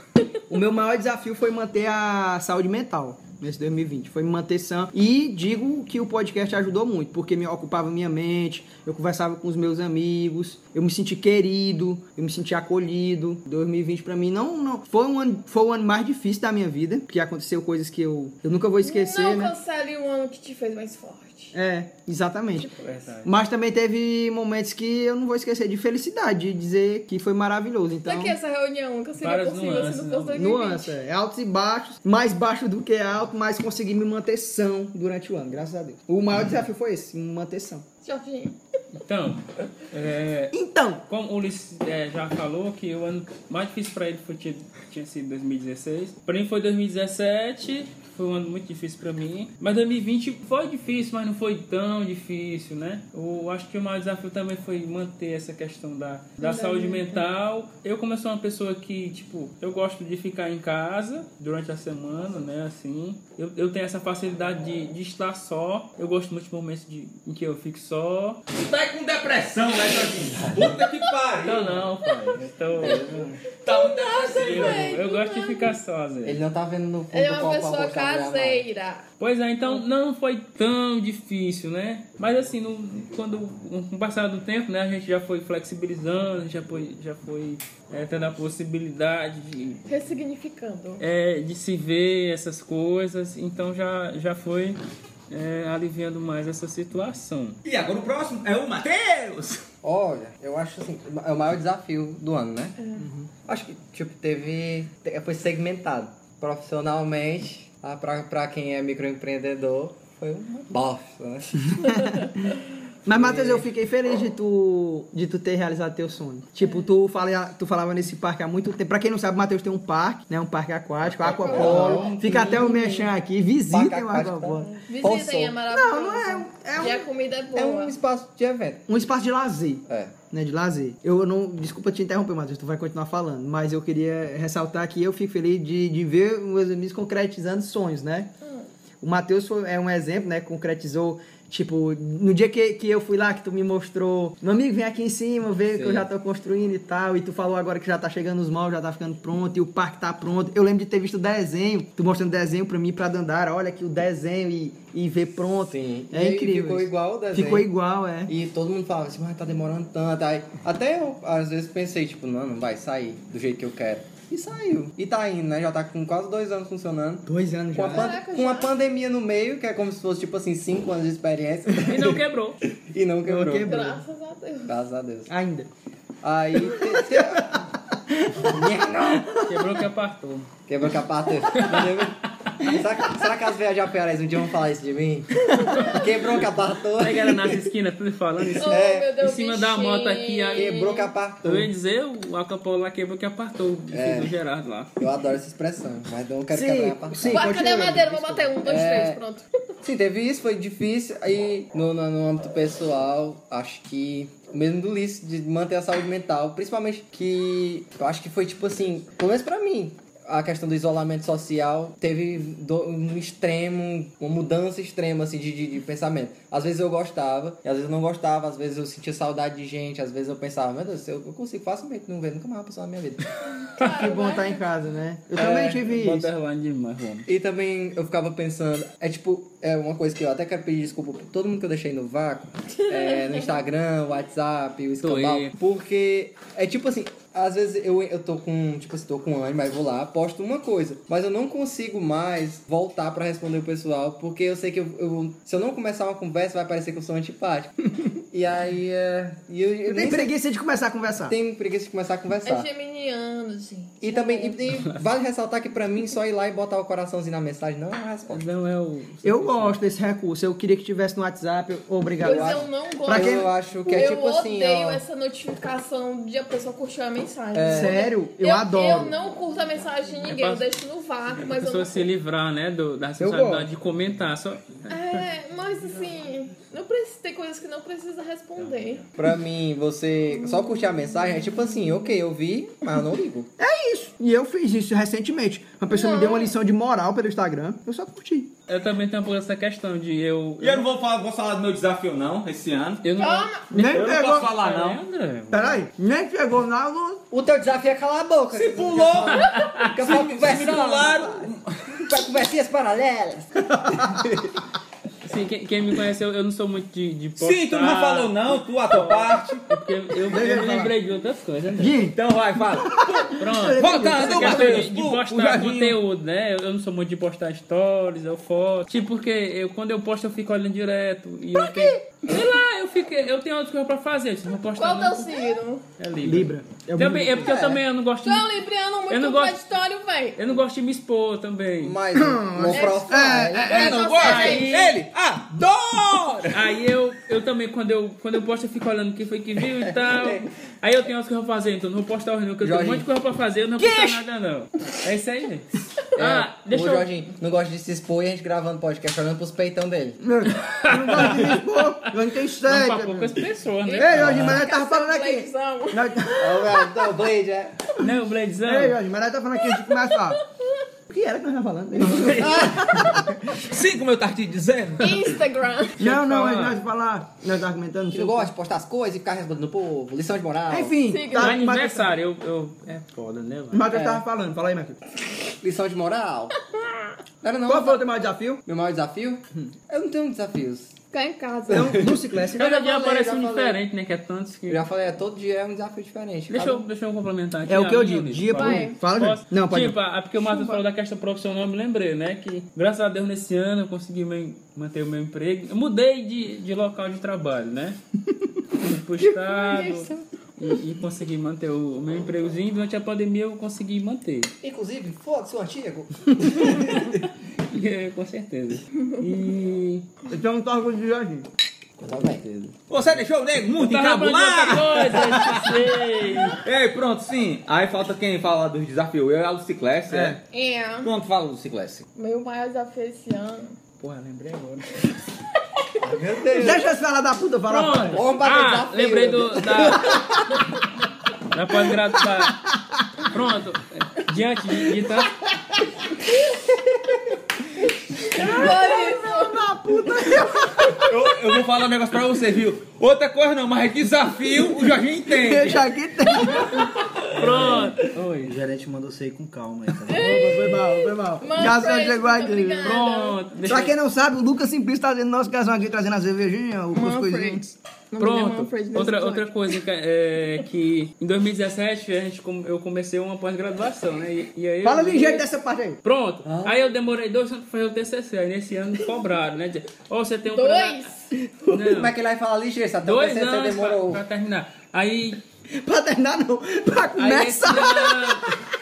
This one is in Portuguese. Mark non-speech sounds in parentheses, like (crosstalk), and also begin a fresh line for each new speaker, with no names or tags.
O meu maior desafio foi manter a saúde mental nesse 2020, foi me manter sã. E digo que o podcast ajudou muito, porque me ocupava minha mente, eu conversava com os meus amigos, eu me senti querido, eu me senti acolhido. 2020 pra mim não, não foi um ano, foi o ano mais difícil da minha vida, porque aconteceu coisas que eu, eu nunca vou esquecer,
Não
né?
cancele o ano que te fez mais forte.
É, exatamente.
Verdade.
Mas também teve momentos que eu não vou esquecer de felicidade, de dizer que foi maravilhoso.
Então,
Então,
aqui essa reunião, cancelei
Várias
possível se assim, não
nuances, né?
fosse 2020.
nuance, é, altos e baixos, mais baixo do que alto, mas consegui me manter são durante o ano, graças a Deus. O maior desafio foi esse, me manter são.
Jorginho.
Então, é,
Então,
Como o Ulisses é, já falou, que o ano mais difícil pra ele foi, tinha, tinha sido 2016. Pra mim foi 2017, foi um ano muito difícil pra mim. Mas 2020 foi difícil, mas não foi tão difícil, né? Eu acho que o maior desafio também foi manter essa questão da, da saúde mental. Eu, como eu sou uma pessoa que, tipo, eu gosto de ficar em casa durante a semana, né? Assim, eu, eu tenho essa facilidade de, de estar só. Eu gosto muito de momentos de, em que eu fico só.
Tu tá com depressão, né, Jorginho? Puta que pariu!
Não, não, pai. Eu, tô- eu,
Tá muito depressivo.
eu gosto de ficar só, Zé.
Ele não tá vendo no fundo
Ele é
do
uma
copo a
pessoa
boca
caseira.
Pois é, então não foi tão difícil, né? Mas assim, no- quando com o passar do tempo, né, a gente já foi flexibilizando, a gente já foi, já foi é, tendo a possibilidade de,
Ressignificando.
é, de se ver essas coisas, então já, já foi é, aliviando mais essa situação.
E agora o próximo é o Matheus!
Olha, eu acho assim, é o maior desafio do ano, né?
É.
Uhum.
Acho que, tipo, teve. te- Foi segmentado. Profissionalmente, ah, pra, pra quem é microempreendedor, foi uma bosta,
(laughs)
né?
Mas, Matheus, eu fiquei feliz de tu, de tu ter realizado teu sonho.
É.
Tipo, tu, fala, tu falava nesse parque há muito tempo. Pra quem não sabe, Matheus tem um parque, né? Um parque aquático, Aquapolo. Fica até o Mechan aqui. Visitem o
Parque aquático tá?
Aquapolo.
Visitem, é
Posso?
maravilhoso.
Não, não é um- é um-
E a comida é
É um
boa.
espaço de evento.
Um espaço de lazer.
É.
né, de lazer. Eu não. Desculpa te interromper, Matheus, tu vai continuar falando, mas eu queria ressaltar que eu fico feliz de, de ver meus amigos concretizando sonhos, né?
Hum.
O Matheus foi- é um exemplo, né? Concretizou, tipo, no dia que, que eu fui lá, que tu me mostrou, meu amigo, vem aqui em cima, vê que eu já tô construindo e tal. E tu falou agora que já tá chegando os maus, já tá ficando pronto, e o parque tá pronto. Eu lembro de ter visto o desenho, tu mostrando desenho pra mim e pra Dandara, olha aqui o desenho e, e ver pronto.
Sim.
É
E- e
incrível.
ficou
isso.
igual o desenho.
Ficou igual, é.
E todo mundo falava assim, mas tá demorando tanto. Aí, até eu, às vezes, pensei, tipo, não, não vai sair do jeito que eu quero. E saiu. E tá indo, né? Já tá com quase dois anos funcionando.
Dois anos
Com, a
já.
pan-
Caraca,
com
já?
a pandemia no meio, que é como se fosse, tipo assim, cinco anos de experiência.
E
(laughs)
não quebrou.
e não quebrou.
quebrou.
Graças a Deus.
Graças a Deus.
Ainda.
Aí. te- te- Minha não!
Quebrou que apartou.
Quebrou com a pata. Entendeu? Será que, será que as velhas japearás um dia vão falar isso de mim? Quebrou com a pata.
Aí ela nas esquinas, tudo falando isso.
Oh,
É,
meu Deus,
em cima da
bichinho.
moto aqui, aí-
Quebrou com a pata.
Eu ia dizer, o Acapolo lá quebrou que apartou o filho do Gerardo lá.
Eu adoro essa expressão, mas não quero
Sim,
quebrar a pata.
sim.
Ué, cadê
continua,
a madeira? Vou bater um, dois,
É.
três, pronto.
Sim, teve isso, foi difícil. Aí, no, no, no âmbito pessoal, acho que o mesmo do Liz, de manter a saúde mental, principalmente que eu acho que foi tipo assim, pelo menos pra mim. A questão do isolamento social teve do- um extremo, uma mudança extrema assim, de, de, de pensamento. Às vezes eu gostava, e às vezes eu não gostava, às vezes eu sentia saudade de gente, às vezes eu pensava, meu Deus, eu, eu consigo facilmente não ver nunca mais uma pessoa na minha vida.
Que bom estar em casa, né? Eu também tive isso.
Borderline demais, mano.
E também eu ficava pensando, é tipo, é uma coisa que eu até quero pedir desculpa pra todo mundo que eu deixei no vácuo, é, no Instagram, WhatsApp, o escambau,
Twitter.
porque é tipo assim, às vezes eu, eu tô com, tipo assim, tô com ânimo, aí vou lá, posto uma coisa, mas eu não consigo mais voltar pra responder o pessoal, porque eu sei que eu, eu- se eu não começar uma conversa, vai parecer que eu sou antipático. (laughs) e aí, é, e eu, eu
Eu
nem
tenho
sei,
preguiça de começar a conversar.
tenho preguiça de começar a conversar.
É geminiano, gente.
E também, e- e vale ressaltar que pra mim, só ir lá e botar o coraçãozinho na mensagem não é uma resposta.
Não é o.
Eu gosto desse recurso. Eu queria que tivesse no WhatsApp. Eu- Obrigado.
Pois eu não
Pra
gosto.
quem-
Eu acho que é
eu
tipo assim,
odeio
ó. É.
essa notificação de a pessoa curtir a mensagem.
É, Sério, eu, adoro.
Eu não curto a mensagem de ninguém,
pra-
eu deixo no vácuo,
A
mas eu
pessoa
não...
se livrar, né, do, da responsabilidade
gosto.
de comentar. Só...
É, mas assim, não precisa, tem coisas que não precisa responder.
Pra mim, você só curtir a mensagem é tipo assim, ok, eu vi, mas eu não ligo.
É isso. E eu fiz isso recentemente. Uma pessoa me deu uma lição de moral pelo Instagram. Eu só curti.
Eu também tenho um pouco essa questão de eu.
E eu não vou falar, vou falar do meu desafio, não, esse ano.
Eu não. Ah,
Nem
Eu
É,
não
pegou.
posso falar, Ah, não.
André,
Peraí, nem pegou na luz.
O teu desafio é calar a boca.
Se pulou,
Fica só
se
conversando.
pularam.
Pra conversinhas paralelas.
assim, quem, quem me conhece, eu, eu não sou muito de, de postar.
Sim, tu não tá falou não, tu a tua parte.
É porque eu, eu me lembrei de outras coisas, né? André.
Gui,
Então vai, fala.
Pronto.
Voltando,
Essa questão
Matheus,
de, de
pro- pro
postar
Jardim.
conteúdo, né? Eu, eu não sou muito de postar stories ou fotos. Tipo, porque eu, quando eu posto, eu fico olhando direto. E eu quê? Sei lá, eu, fico, eu tenho outras coisas pra fazer. Se não postar,
Qual o teu
não,
signo?
é livre.
Libra. É
Também, é porque eu também eu não gosto
Tu
de
é um libriano
Eu não
muito
gosto-
contraditório, véi.
Eu não gosto de me expor também.
Mas não prof...
É,
Ele
É
É, não gosta, ele adora.
Aí eu, eu também, quando eu, quando eu posto, eu fico olhando quem foi que viu e
(laughs)
tal. Aí eu tenho as coisas pra fazer, então não vou postar hoje não, porque eu tenho um
Jorginho.
monte de coisa pra fazer, eu não vou postar nada não. É isso aí, gente.
É,
Ah, deixa
o
eu...
Jorginho não gosta de se expor e a gente gravando podcast olhando pros peitão (laughs) dele.
Meu, eu não gosto de me expor. Eu não tenho
Vamos
sede.
pra poucas pessoas, né?
Ei, Jorge, mas nós tava falando aqui.
Blazão.
Nós-
Ó, velho, então, Blade, é.
Não, Bladzão.
Ei, Jorge, mas nós tava falando aqui antes de começar. O que era que nós tava falando?
Sim, assim como eu tava te dizendo.
Instagram.
Não, não,
falar.
nós falar. Nós tava argumentando.
Que não gosta de postar as coisas e ficar respondendo o povo. Lição de moral.
Enfim,
Signo.
Meu
tá, Matheus
aniversário, eu, eu... É foda, né, mano?
Matheus tava falando, fala aí, Matheus.
Lição de moral. Não era não.
Qual foi o teu maior desafio?
Meu maior desafio? Eu não tenho desafios.
Ficar em casa.
Então, no Ciclesse.
Cada
já
dia
falei,
aparece
já
um
falei.
diferente, né? Que é tantos que.
Eu já falei, é, todo dia é um desafio diferente.
Deixa
Cada-
eu, deixa eu complementar aqui.
É o
a
que eu
minha
digo.
lista.
Dia por
Vai.
um. Fala, Júnior.
Posso?
Não, pode.
Tipo, ah, porque o Matheus falou da questão profissional, eu me lembrei, né? Que graças a Deus nesse ano eu consegui meu- manter o meu emprego. Eu mudei de, de local de trabalho, né? Fui
(laughs)
pro estado e, e consegui manter o, o meu empregozinho. Durante a pandemia eu consegui manter. (laughs)
um- Inclusive, foda-se o (laughs) antigo.
É, Com certeza. E.
Então não tô orgulho de Jorginho.
Tá bem.
Você deixou o nego muito
Tava falando de Tá outra
encabulado!
coisa, esqueci.
Ei, pronto, sim. Aí falta quem fala dos desafios. Eu e a Luciclesse, é.
É.
Pronto, fala Luciclesse.
Meu maior desafio é esse ano.
Porra, lembrei agora.
Meu Deus.
Deixa esse filho da puta falar.
Pronto.
Vamos bater
ah,
desafio.
lembrei do, da. da pós-graduação. Pronto. Diante de, de tanto.
Eu, eu vou falar um negócio pra você, viu? Outra coisa não, mas desafio o Jorginho
Eu
entende.
já aqui tem.
Pronto.
O gerente mandou você ir com calma aí, tá ligado? (laughs)
Foi mal, foi mal.
Mano,
Gasão
Fred,
chegou
muito
aqui.
obrigada.
Pronto. Deixa
Pra
eu-
quem não sabe, o Lucas Simplício tá dentro do nosso casal aqui, trazendo a cervejinha, o cuscuzinho.
Manfred. O nome dele é
Pronto.
Manfred nesse
Outra,
episódio.
outra coisa que, é, que em 2017 a gente, com- eu comecei uma pós-graduação, né? E, e aí
Fala
eu,
de jeito dessa parte
assim.
aí.
Pronto.
Ah.
Aí eu demorei dois anos pra fazer o TCC. Aí nesse ano cobraram, né? Dizer, Ó, você tem um programa-
Dois.
Como é Então,
Não,
que ele vai falar ligeiro? Se até o
dois
PCC
anos pra,
demorou.
pra terminar. Aí
Pra terminar, não. Pra
Aí esse
começar.
ano,